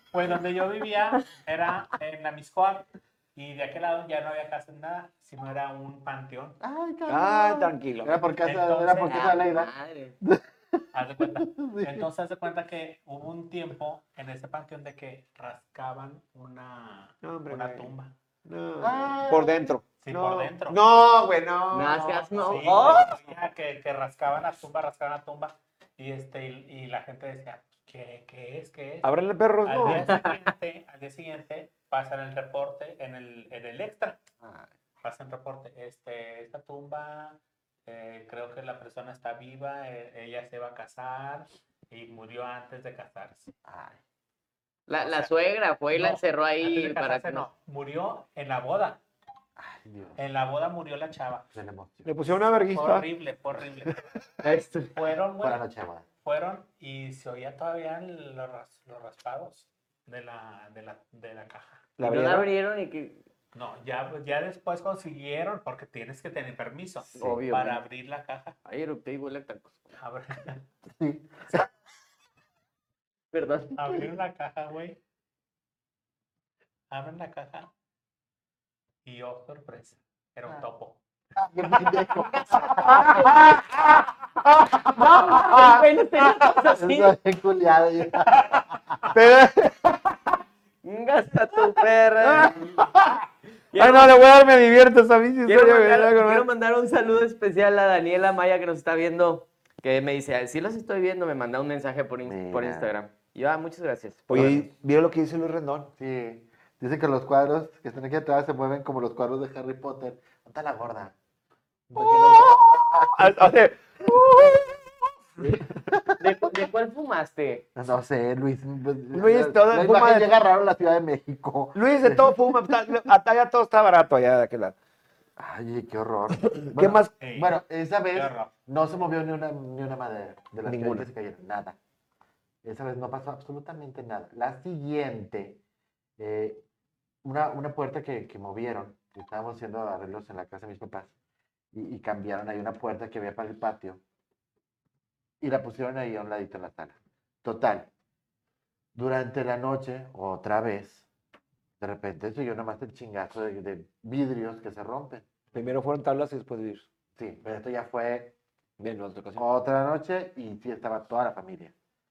pues donde yo vivía era en la Miscoac y de aquel lado ya no había casa ni nada, sino era un panteón. Ay, Ah, cabrón. tranquilo. Era por casa, era Entonces, por casa Ah, de Leida. madre. Haz de cuenta. Sí. Entonces, haz de cuenta que hubo un tiempo en ese panteón de que rascaban una, No, hombre, una güey. tumba. No. Ah. Por dentro. Sí, no. por dentro. No, güey, no. No seas no. Sí, ¡Oh! oía que, que rascaban la tumba, rascaban la tumba. Y, este, y, y la gente decía, ¿qué, qué es? ¿Qué es? Ábrele perros, al, no. día siguiente, al día siguiente pasan el reporte en el, en el extra. Ah, Pasan reporte. Este, esta tumba, eh, creo que la persona está viva, eh, ella se va a casar y murió antes de casarse. ay. La, la suegra fue y la No, encerró Antes de ahí para casarse que no. no, Murió en la boda. Ay, Dios. En la boda murió la chava. De la emoción. Le pusieron una Fue verguista. horrible, fue horrible. Esto. Fueron, güey, Buenas noches, boda. fueron y se oía todavía los, ras- los raspados de la, de la, de la caja. La no la abrieron. abrieron y que. No, ya, ya después consiguieron, porque tienes que tener permiso Obvio, para ¿no? abrir la caja. Ay, erupté y huele a tacos. Abrir, Sí. Perdón. abrir la caja, güey. Abren la caja. Y oh, sorpresa. Era un Ah. topo. Qué pendejo. Ah, güey, no tenía cosas así. Estoy culiado yo. Gasta tu perra. ah, Ay, no, le voy a dar, me diviertes a mí. Si Quiero soy yo, mandar, ¿verdad? quiero mandar un saludo especial a Daniela Maya que nos está viendo, que me dice, si los estoy viendo, me manda un mensaje por, in- por Mira. Instagram. Y Yo, ah, muchas gracias. Oye, ¿y ¿vieron lo que dice Luis Rendón? Sí. Dice que los cuadros que están aquí atrás se mueven como los cuadros de Harry Potter. ¿Dónde está la gorda? ¿Por qué no- Ah, o sea, Pues, ¿De, cu- de cuál fumaste? No, sé, Luis. pues, ¡Oh! Luis, la- todo la el imagen tema de- llega raro a la Ciudad de México. Luis de todo fuma, está- hasta allá todo está barato allá de aquel lado. Ay, qué horror. ¿Qué Bueno, más? Ey, Bueno, eh, esa qué vez horror. no se movió ni una, ni una madera de las Ninguna. que se cayeron, nada. Esa vez no pasó absolutamente nada. La siguiente, eh, una, una puerta que, que movieron, que estábamos haciendo arreglos en la casa de mis papás, y, y cambiaron ahí una puerta que había para el patio, y la pusieron ahí a un ladito en la sala. Total, durante la noche, otra vez, de repente se oyó nomás el chingazo de- de vidrios que se rompen. Primero fueron tablas y después vivir. Sí, pero esto ya fue Bien, otra ocasión. Otra noche y sí estaba toda la familia.